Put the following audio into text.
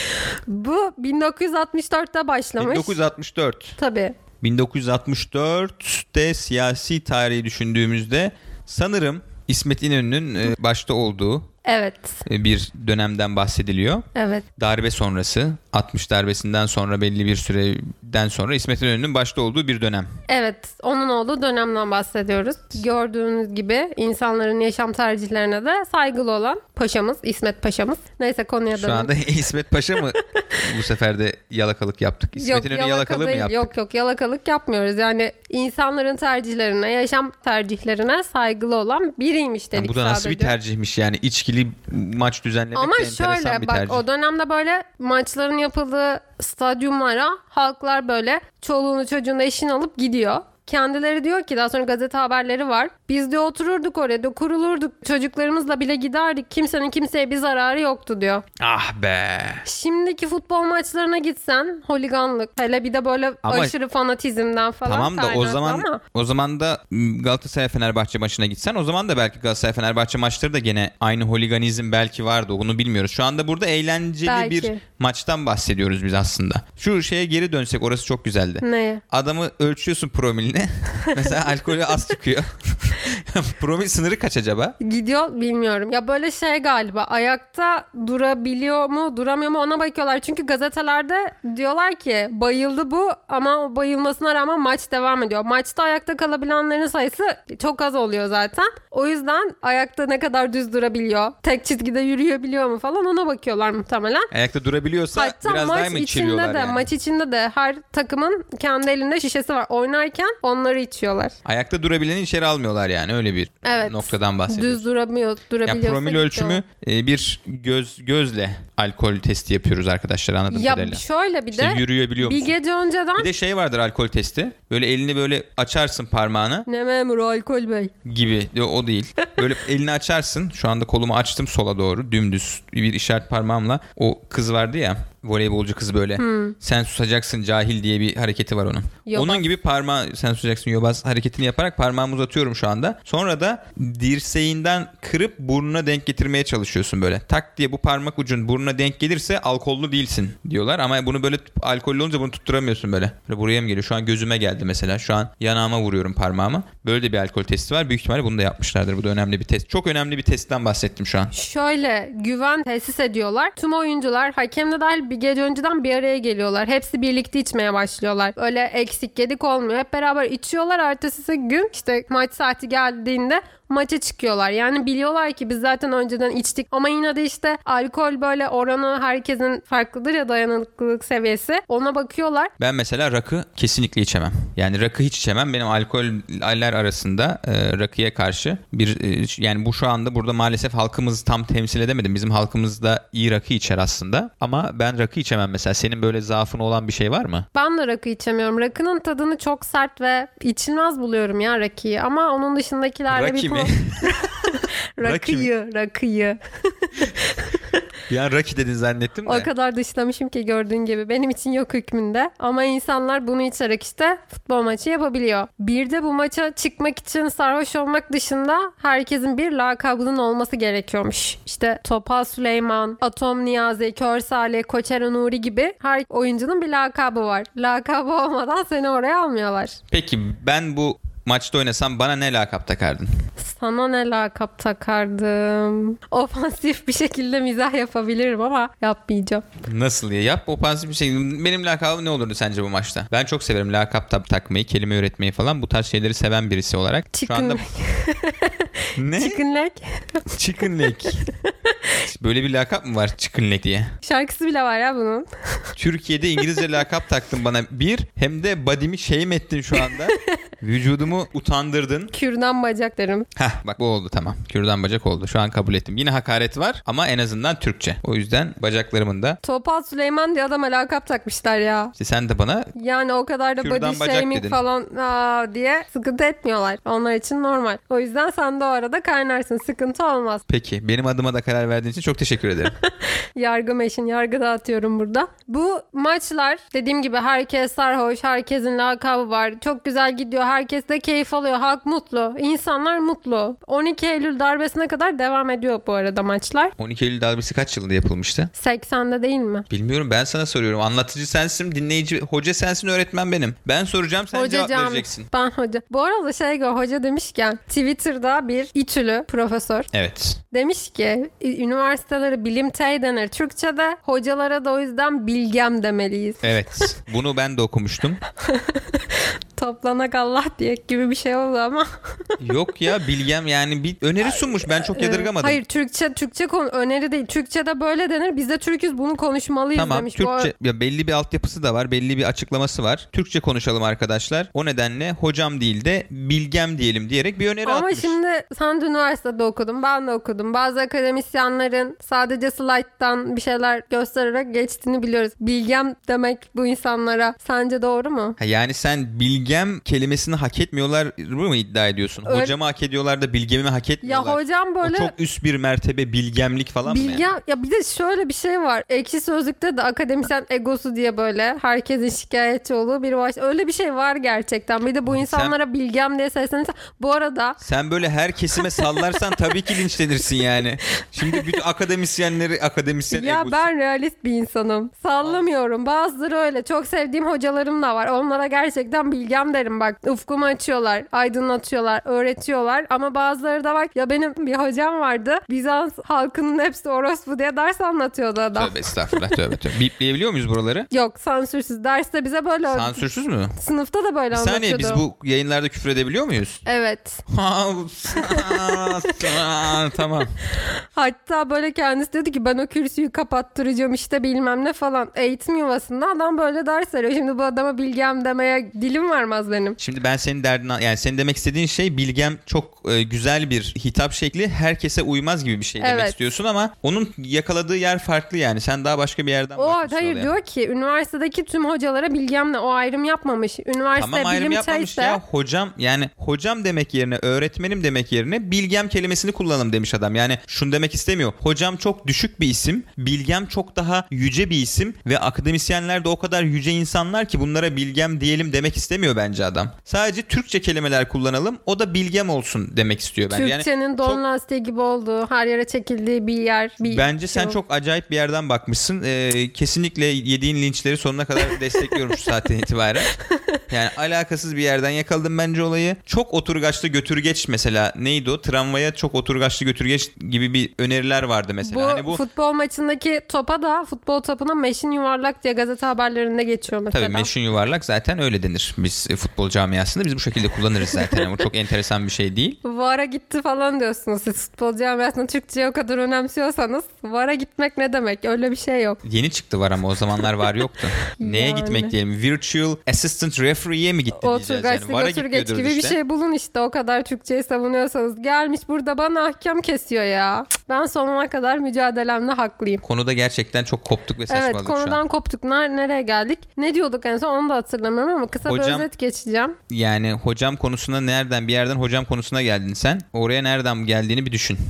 Bu 1964'te başlamış. 1964. Tabii. 1964'te siyasi tarihi düşündüğümüzde sanırım İsmet İnönü'nün e, başta olduğu Evet. e, bir dönemden bahsediliyor. Evet. Darbe sonrası 60 darbesinden sonra belli bir süreden sonra İsmet İnönü'nün başta olduğu bir dönem. Evet, onun olduğu dönemden bahsediyoruz. Gördüğünüz gibi insanların yaşam tercihlerine de saygılı olan paşamız, İsmet Paşamız. Neyse konuya Şu anda İsmet Paşa mı bu sefer de yalakalık yaptık? İsmet İnönü yalaka yalakalığı mı değil. yaptık? Yok yok yalakalık yapmıyoruz. Yani insanların tercihlerine, yaşam tercihlerine saygılı olan biriymiş dedik bu da nasıl sadece. bir tercihmiş yani içkili maç düzenlemek Ama de enteresan şöyle bir bak tercih. o dönemde böyle maçların yapıldığı stadyumlara halklar böyle çoluğunu çocuğunu eşini alıp gidiyor. Kendileri diyor ki daha sonra gazete haberleri var. Biz diyor otururduk orada kurulurduk çocuklarımızla bile giderdik. Kimsenin kimseye bir zararı yoktu diyor. Ah be. Şimdiki futbol maçlarına gitsen holiganlık hele bir de böyle Ama- aşırı fanatizmden falan Tamam da o kaynaklı zaman ama o zaman da m, Galatasaray Fenerbahçe maçına gitsen o zaman da belki Galatasaray Fenerbahçe maçları da gene aynı holiganizm belki vardı. Onu bilmiyoruz. Şu anda burada eğlenceli Belki. bir maçtan bahsediyoruz biz aslında. Şu şeye geri dönsek orası çok güzeldi. neye? Adamı ölçüyorsun promilini. Mesela alkolü az çıkıyor. Promil sınırı kaç acaba? Gidiyor bilmiyorum. Ya böyle şey galiba ayakta durabiliyor mu duramıyor mu ona bakıyorlar. Çünkü gazetelerde diyorlar ki bayıldı bu ama o bayılmasına rağmen maç devam ediyor. Maçta ayakta kalabilenlerin sayısı çok az oluyor zaten. O yüzden ayakta ne kadar düz durabiliyor, tek çizgide yürüyebiliyor mu falan ona bakıyorlar muhtemelen. Ayakta durabiliyorsa Hatta biraz daha maç mı içinde içiriyorlar de yani? maç içinde de her takımın kendi elinde şişesi var. Oynarken onları içiyorlar. Ayakta durabileni içeri almıyorlar yani öyle bir Evet. noktadan bahsediyoruz. Düz duramıyor, Ya durabiliyorsa promil gidiyor. ölçümü e, bir göz gözle alkol testi yapıyoruz arkadaşlar anladığım Ya kadarıyla. Şey şöyle bir şey de İşte yürüyebiliyor Bir musun? gece önceden Bir de şey vardır alkol testi. Böyle elini böyle açarsın parmağını ne memuru alkol bey. gibi. Yo, O değil. Böyle elini açarsın. Şu anda kolumu açtım sola doğru dümdüz bir işaret parmağımla. O kız vardı ya voleybolcu kız böyle. Hmm. Sen susacaksın cahil diye bir hareketi var onun. Yobaz. Onun gibi parmağı sen susacaksın yobaz hareketini yaparak parmağımı uzatıyorum şu anda. Sonra da dirseğinden kırıp burnuna denk getirmeye çalışıyorsun böyle. Tak diye bu parmak ucun burnuna denk gelirse alkollü değilsin diyorlar. Ama bunu böyle t- alkollü olunca bunu tutturamıyorsun böyle. Böyle buraya mı geliyor? Şu an gözüme geldi mesela. Şu an yanağıma vuruyorum parmağımı. Böyle de bir alkol testi var. Büyük ihtimalle bunu da yapmışlardır. Bu da önemli bir test. Çok önemli bir testten bahsettim şu an. Şöyle güven tesis ediyorlar. Tüm oyuncular hakem de dahil bir gece önceden bir araya geliyorlar. Hepsi birlikte içmeye başlıyorlar. Öyle eksik yedik olmuyor. Hep beraber içiyorlar. Ertesi gün işte maç saati geldiğinde maça çıkıyorlar. Yani biliyorlar ki biz zaten önceden içtik ama yine de işte alkol böyle oranı herkesin farklıdır ya dayanıklılık seviyesi. Ona bakıyorlar. Ben mesela rakı kesinlikle içemem. Yani rakı hiç içemem. Benim alkoller arasında e, rakıya karşı bir e, yani bu şu anda burada maalesef halkımızı tam temsil edemedim. Bizim halkımız da iyi rakı içer aslında. Ama ben rakı içemem mesela. Senin böyle zaafın olan bir şey var mı? Ben de rakı içemiyorum. Rakının tadını çok sert ve içilmez buluyorum ya rakıyı. Ama onun dışındakilerle Raki bir mi? pro- rakıyı, rakıyı. Yani rakı dedin zannettim de. O kadar dışlamışım ki gördüğün gibi. Benim için yok hükmünde. Ama insanlar bunu içerek işte futbol maçı yapabiliyor. Bir de bu maça çıkmak için sarhoş olmak dışında herkesin bir lakabının olması gerekiyormuş. İşte Topal Süleyman, Atom Niyazi, Kör Salih, Koçero Nuri gibi her oyuncunun bir lakabı var. Lakabı olmadan seni oraya almıyorlar. Peki ben bu maçta oynasam bana ne lakap takardın? Sana ne lakap takardım? Ofansif bir şekilde mizah yapabilirim ama yapmayacağım. Nasıl ya? Yap ofansif bir şey. Benim lakabım ne olurdu sence bu maçta? Ben çok severim lakap tab- takmayı, kelime üretmeyi falan. Bu tarz şeyleri seven birisi olarak. Chicken Şu anda... leg. ne? Chicken leg. Chicken leg. Böyle bir lakap mı var chicken leg diye? Şarkısı bile var ya bunun. Türkiye'de İngilizce lakap taktın bana. Bir hem de body'mi shame ettin şu anda. Vücudumu utandırdın. Kürdan bacak derim. Hah bak bu oldu tamam. Kürdan bacak oldu. Şu an kabul ettim. Yine hakaret var ama en azından Türkçe. O yüzden bacaklarımın da Topal Süleyman diye adama lakap takmışlar ya. işte sen de bana Yani o kadar da Kürdan body bacak shaming dedin. falan aa diye sıkıntı etmiyorlar. Onlar için normal. O yüzden sen de o arada kaynarsın. Sıkıntı olmaz. peki benim adıma da karar verdiğin için çok teşekkür ederim. Yargı meşin yargı dağıtıyorum burada. Bu maçlar dediğim gibi herkes sarhoş, herkesin lakabı var. Çok güzel gidiyor. Herkes de keyif alıyor. Halk mutlu. İnsanlar mutlu. 12 Eylül darbesine kadar devam ediyor bu arada maçlar. 12 Eylül darbesi kaç yılında yapılmıştı? 80'de değil mi? Bilmiyorum ben sana soruyorum. Anlatıcı sensin, dinleyici, hoca sensin, öğretmen benim. Ben soracağım sen cevap Hocacığım, vereceksin. Ben hoca. Bu arada şey hoca demişken Twitter'da bir İTÜ'lü profesör Evet. Demiş ki üniversitelere bilimtey denir Türkçe'de. Hocalara da o yüzden bilgem demeliyiz. Evet. Bunu ben de okumuştum. Toplanak Allah diye gibi bir şey oldu ama. Yok ya bilgem yani bir öneri sunmuş. Ben çok yadırgamadım. e, Ee, Hayır Türkçe Türkçe konu öneri değil. Türkçe'de böyle denir. Biz de Türküz bunu konuşmalıyız Tamam demiş. Bu Türkçe ya belli bir altyapısı da var belli bir açıklaması var. Türkçe konuşalım arkadaşlar. O nedenle hocam değil de bilgem diyelim diyerek bir öneri Ama atmış. şimdi sen de üniversitede okudun, ben de okudum. Bazı akademisyenlerin sadece slayttan bir şeyler göstererek geçtiğini biliyoruz. Bilgem demek bu insanlara sence doğru mu? Ha, Yani sen bilgem kelimesini hak etmiyorlar mı iddia ediyorsun? Öyle- Hocamı hak ediyorlar da bilgemi mi hak Ya etmiyorlar? hocam O böyle çok üst bir mertebe bilgemlik falan mı? yani? Bilgen ya bir de şöyle bir şey var. Ekşi Sözlük'te de akademisyen egosu diye böyle herkesin şikayetçi olduğu bir var. Öyle bir şey var gerçekten. Bir de bu Ay, sen- insanlara bilgem diye seslenirsen. Bu arada Sen böyle her kesime sallarsan tabii ki linçlenirsin yani. Şimdi bütün akademisyenleri akademisyen ya egosu- ben realist bir insanım. Sallamıyorum. Bazıları öyle. Çok sevdiğim hocalarım da var. Onlara gerçekten bilgem derim bak. Ufkumu açıyorlar, aydınlatıyorlar, öğretiyorlar. Ama bazıları da var. Ya benim bir hocam vardı. Bizans halkının hepsi orospu diye ders anlatıyordu adam. Tövbe estağfurullah tövbe tövbe. Bipleyebiliyor muyuz buraları? Yok sansürsüz. Derste bize böyle Sansürsüz mü? Sınıfta da böyle Bir anlatıyordu. saniye biz bu yayınlarda küfür edebiliyor muyuz? Evet. tamam. Hatta böyle kendisi dedi ki ben o kürsüyü kapattıracağım işte bilmem ne falan. Eğitim yuvasında adam böyle ders veriyor. Şimdi bu adama bilgem demeye dilim varmaz benim. Şimdi ben senin derdin yani senin demek istediğin şey bilgem çok e, güzel bir hitap şekli herkese uymaz gibi bir şey demek Evet. istiyorsun ama onun yakaladığı yer farklı yani sen daha başka bir yerden O bakmışsın hayır olaya. diyor ki üniversitedeki tüm hocalara bilgemle o ayrım yapmamış. Üniversite Tamam ayrım bilim yapmamış çaysa ya hocam yani hocam demek yerine öğretmenim demek yerine bilgem kelimesini kullanalım demiş adam. Yani şunu demek istemiyor. Hocam çok düşük bir isim, bilgem çok daha yüce bir isim ve akademisyenler de o kadar yüce insanlar ki bunlara bilgem diyelim demek istemiyor bence adam. Sadece Türkçe kelimeler kullanalım o da bilgem olsun demek istiyor bence. Yani Türkçenin don çok- lastiği gibi olduğu her yere çekildiği bir yer. Bir Bence sen şey- çok acayip bir yerden bakmışsın. Ee, kesinlikle yediğin linçleri sonuna kadar destekliyorum şu saatten itibaren. Yani alakasız bir yerden yakaladım bence olayı. Çok oturgaçlı götürgeç mesela neydi o? Tramvaya çok oturgaçlı götürgeç gibi bir öneriler vardı mesela. bu, hani bu futbol maçındaki topa da futbol topuna meşin yuvarlak diye gazete haberlerinde geçiyor mesela. Tabii meşhur yuvarlak zaten öyle denir. Biz e, futbol camiasında biz bu şekilde kullanırız zaten. Yani bu çok enteresan bir şey değil. VAR'a gitti falan diyorsunuz siz futbol camiasında Türkçe'yi o kadar önemsiyorsanız VAR'a gitmek ne demek öyle bir şey yok. Yeni çıktı var ama o zamanlar var yoktu. Neye Yani. gitmek diyelim? Virtual Assistant Referee'ye mi gitti O diyeceğiz yani. Turgaçlı Vara götür geç gidiyordur gibi bir işte. şey bulun işte o kadar Türkçe'yi savunuyorsanız. Gelmiş burada bana ahkam kesiyor ya. Ben sonuna kadar mücadelemle haklıyım. Konuda gerçekten çok koptuk ve saçmaladık Evet şu an. konudan koptuk. Ner- nereye geldik? Ne diyorduk en son onu da hatırlamıyorum ama kısa bir Hocam- özet geçeceğim. Yani hocam konusuna nereden bir yerden hocam konusuna geldin sen. Oraya nereden geldiğini bir düşün.